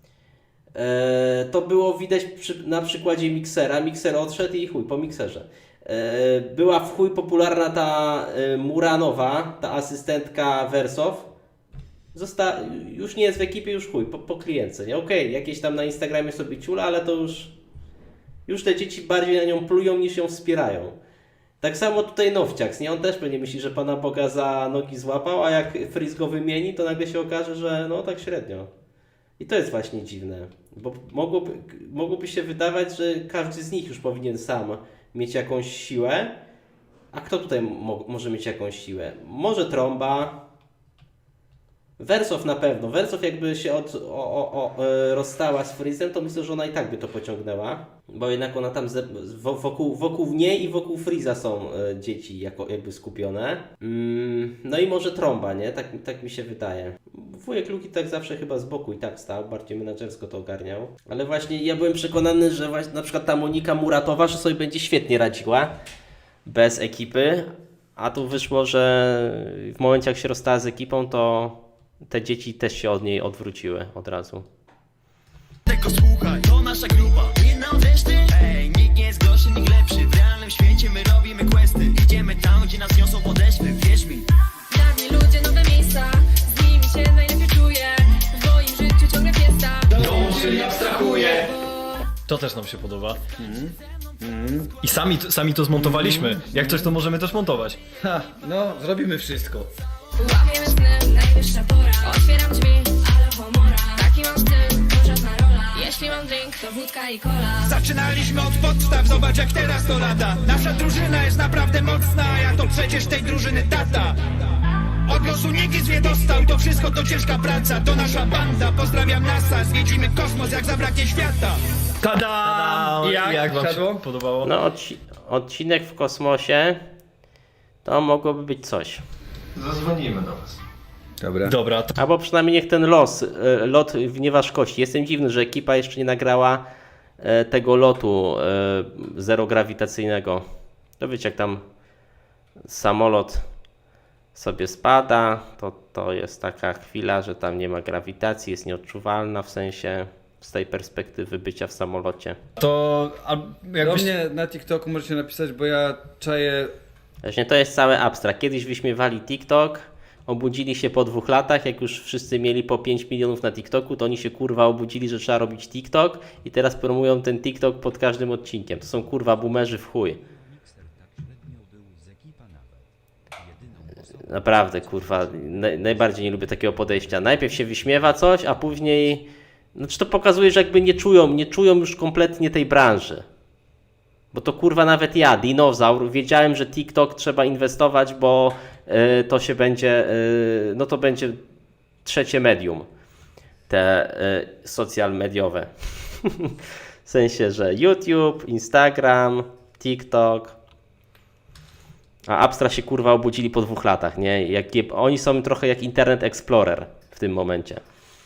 Eee, to było widać przy, na przykładzie miksera. Mikser odszedł i chuj po mikserze. Eee, była w chuj popularna ta e, Muranowa, ta asystentka Wersow. Zosta już nie jest w ekipie, już chuj, po, po klientce? Okej, jakieś tam na Instagramie sobie ciula, ale to już już te dzieci bardziej na nią plują niż ją wspierają. Tak samo tutaj Nowciaks, nie? On też pewnie myśli, że Pana Boga za nogi złapał, a jak Frizz go wymieni, to nagle się okaże, że no tak średnio. I to jest właśnie dziwne, bo mogłoby, mogłoby się wydawać, że każdy z nich już powinien sam mieć jakąś siłę, a kto tutaj mo może mieć jakąś siłę? Może Trąba, Wersow na pewno. Wersow jakby się od, o, o, o, e, rozstała z Freezem, to myślę, że ona i tak by to pociągnęła. Bo jednak ona tam ze, wo- wokół, wokół niej i wokół Freeza są e, dzieci jako, jakby skupione. Mm, no i może trąba, nie? Tak, tak mi się wydaje. Wujek Luki tak zawsze chyba z boku i tak stał, bardziej menadżersko to ogarniał. Ale właśnie ja byłem przekonany, że właśnie na przykład ta Monika Muratowa, że sobie będzie świetnie radziła bez ekipy. A tu wyszło, że w momencie jak się rozstała z ekipą, to te dzieci też się od niej odwróciły od razu. Tego słuchaj. To nasza grupa, inna od reszty Ej, nikt nie jest gorszy, nikt lepszy. W realnym świecie my robimy questy. Idziemy tam, gdzie nas niosą podeszwy Wierz mi. Dawni ludzie, nowe miejsca. Z nimi się najlepiej czuję. W moim życiu ciągle fiesta. Dołączy i abstrahuje. To też nam się podoba. I sami, sami to zmontowaliśmy. Jak coś, to możemy też montować. Ha, no, zrobimy wszystko. Łamiemy mam drink, to wódka i cola Zaczynaliśmy od podstaw, zobacz jak teraz to lata Nasza drużyna jest naprawdę mocna, a ja to przecież tej drużyny tata Od losu nikt nie dostał, to wszystko to ciężka praca To nasza banda, pozdrawiam NASA, zwiedzimy kosmos jak zabraknie świata Tada! Jak? jak wam Siadło? się podobało? No, odci odcinek w kosmosie to mogłoby być coś. Zadzwonimy do was. Dobra. Dobra, to Albo przynajmniej niech ten los, e, lot w nieważkości. Jestem dziwny, że ekipa jeszcze nie nagrała e, tego lotu e, zerograwitacyjnego. To wiecie, jak tam samolot sobie spada, to, to jest taka chwila, że tam nie ma grawitacji, jest nieodczuwalna w sensie z tej perspektywy bycia w samolocie. to a, Do jakbyś... mnie na TikToku możecie napisać, bo ja czaję... Właśnie to jest cały abstrakt. Kiedyś wyśmiewali TikTok, obudzili się po dwóch latach, jak już wszyscy mieli po 5 milionów na TikToku, to oni się kurwa obudzili, że trzeba robić TikTok i teraz promują ten TikTok pod każdym odcinkiem. To są kurwa boomerzy w chuj. Naprawdę, kurwa, naj, najbardziej nie lubię takiego podejścia. Najpierw się wyśmiewa coś, a później. Znaczy to pokazuje, że jakby nie czują, nie czują już kompletnie tej branży. Bo to kurwa nawet ja, dinozaur, wiedziałem, że TikTok trzeba inwestować, bo to się będzie, y, no to będzie trzecie medium, te y, social mediowe. w sensie, że YouTube, Instagram, TikTok. A Abstra się kurwa obudzili po dwóch latach, nie? Jak, oni są trochę jak Internet Explorer w tym momencie.